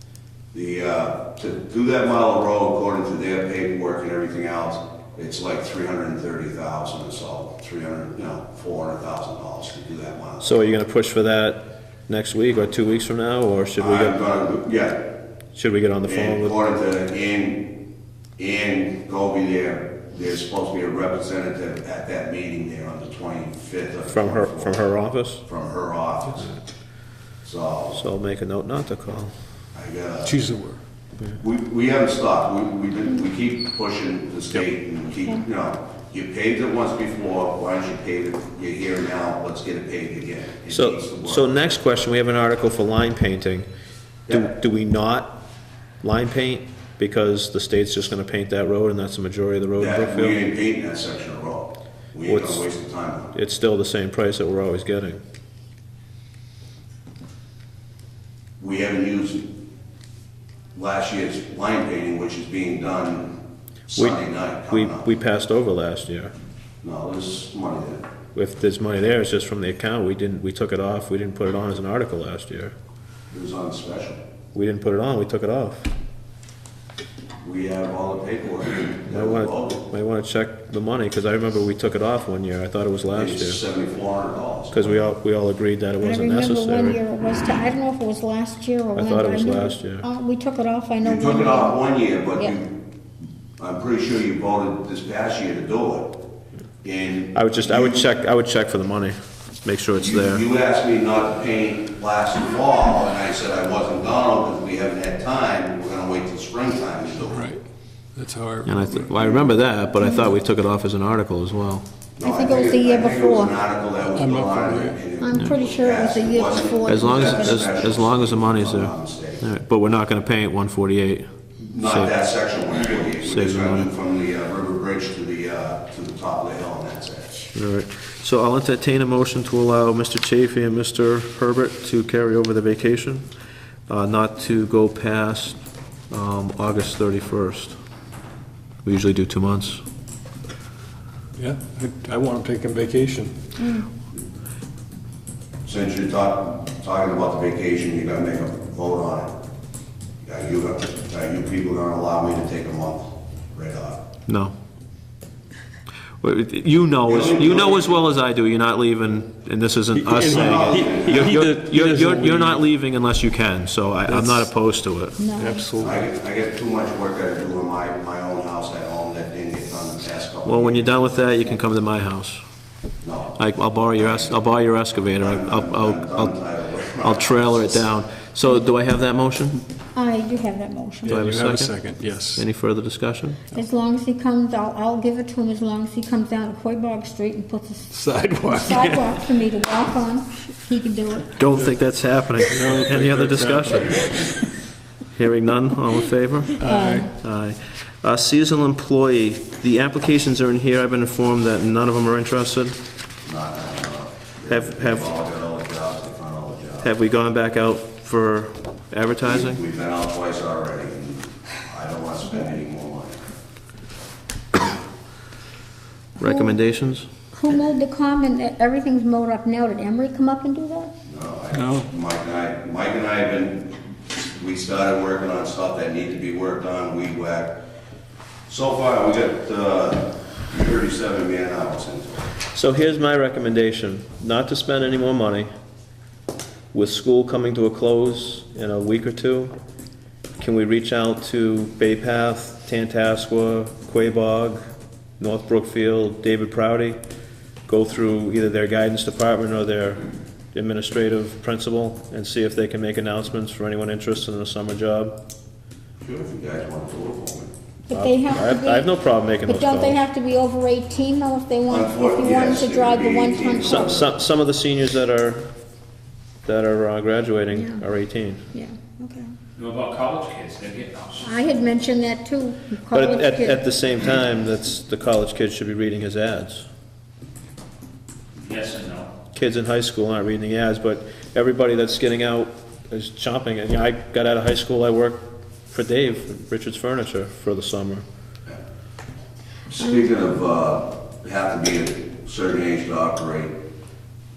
The, uh, to do that mile of road according to their paperwork and everything else, it's like three hundred and thirty thousand, it's all three hundred, no, four hundred thousand dollars to do that mile. So are you gonna push for that next week or two weeks from now, or should we I'm get, gonna, yeah, should we get on the phone and with? according to Ann, Ann Goby there, there's supposed to be a representative at that meeting there on the twenty-fifth of. From her, from her office? From her office. So, So I'll make a note not to call. I gotta. She's aware. We, we haven't stopped, we, we been, we keep pushing the state and keep, you know, you paved it once before, why don't you pave it, you're here now, let's get it paved again. It So, needs to work. so next question, we have an article for line painting. Do, Yeah. do we not line paint because the state's just gonna paint that road and that's the majority of the road in That, we Brookfield? ain't painting that section of road, we ain't What's- gonna waste the time on it. It's still the same price that we're always getting. We haven't used last year's line painting, which is being done We, Sunday night we, coming up. we passed over last year. No, there's money there. If there's money there, it's just from the account. We didn't, we took it off. We didn't put it on as an article last year. It was on special. We didn't put it on, we took it off. We have all the paperwork. Might want to, might want to check the money, because I remember we took it off one year, I thought it was last It's year. seventy-four hundred dollars. Because we all, we all agreed that it I wasn't remember one year necessary. it was, I don't know if it was last year or when. thought it but was know- last year. uh, We took it off, I know. You took one it year. off one year, but Yeah. you, I'm pretty sure you voted this past year to do it. And. I would just, I would check, I would check for the money, make sure it's You, there. you asked me not to paint last fall, and I said I wasn't gonna, because we haven't had time, we're gonna wait till springtime to do it. Right. That's how I And I, remember. th- well, I remember that, but I thought we took it off as an article as well. No, I think it was the year I think it was before. an article that was I'm not put on familiar. it, and it I'm pretty sure it was the year wasn't- before. As long as, That's as, as long as the money's there. If I'm not mistaken. All right, But we're not gonna paint one forty-eight. Not that section one forty-eight, we're Save just the gonna do money. from the uh, river bridge to the, uh, to the top of the hill, and that's it. So I'll entertain a motion to allow Mr. Chafee and Mr. Herbert to carry over the vacation, uh, not to go past, um, August thirty-first. We usually do two months. Yeah, I- I want to take a vacation. Since you're talk, talking about the vacation, you gotta make a vote on it. Are you, are you people gonna allow me to take a month right off? No. Well, You know, as- you know as well as I do, you're not leaving, and this isn't us He- he- saying, he- he- you're, he you're- does- he you're, doesn't you're- you're not leave. leaving unless you can, so I, I'm not opposed to it. No, Absolutely. I get, I get too much work that I do in my, my own house at home that didn't get done the past couple. Well, when you're done with that, you can come to my house. No. I, I'll borrow your, es- I'll borrow your excavator, I'm- I'll, I'm I'll, done I'll, tired of- I'll trailer it down. So do I have that motion? I do have that motion. Do I have a You have a second? second, yes. Any further discussion? As long as he comes, I'll, I'll give it to him as long as he comes down to Quabog Street and puts a Sidewalk. sidewalk for me to walk on. He can do it. Don't think that's happening. don't think Any other that's discussion? Hearing none, all in favor? Aye. Aye. Uh, Seasonal employee, the applications are in here, I've been informed that none of them are interested. Not, not, not. Have, They've have, all got all the jobs, they found all the jobs. have we gone back out for advertising? We've been out twice already, and I don't wanna spend any more money. Recommendations? Who mowed the common? Everything's mowed up now. Did Emery come up and do that? No, No. I, Mike and I, Mike and I have been, we started working on stuff that need to be worked on, weed whack. So far, we got, uh, thirty-seven man hours into it. So here's my recommendation, not to spend any more money. With school coming to a close in a week or two, can we reach out to Bay Path, Tantascwa, Quabog, North Brookfield, David Proudy? Go through either their guidance department or their administrative principal and see if they can make announcements for anyone interested in a summer job? Sure, if you guys want to do it for me. But they Uh, I have to have, be. I have no problem making But those don't they calls. have to be over 18 though if they want, if Unfortunately, you wanted yes, it to would drive the be one 18. ton Some, car? some, some of the seniors that are, that are uh, graduating Yeah. are eighteen. Yeah, okay. Know about college kids, they get those. I had mentioned that too. But college at, kid. at the same time, that's, the college kids should be reading his ads. Yes and no. Kids in high school aren't reading the ads, but everybody that's getting out is chomping. And, you know, I got out of high school, I worked for Dave, Richards Furniture, for the summer. Speaking of, uh, have to be a certain age to operate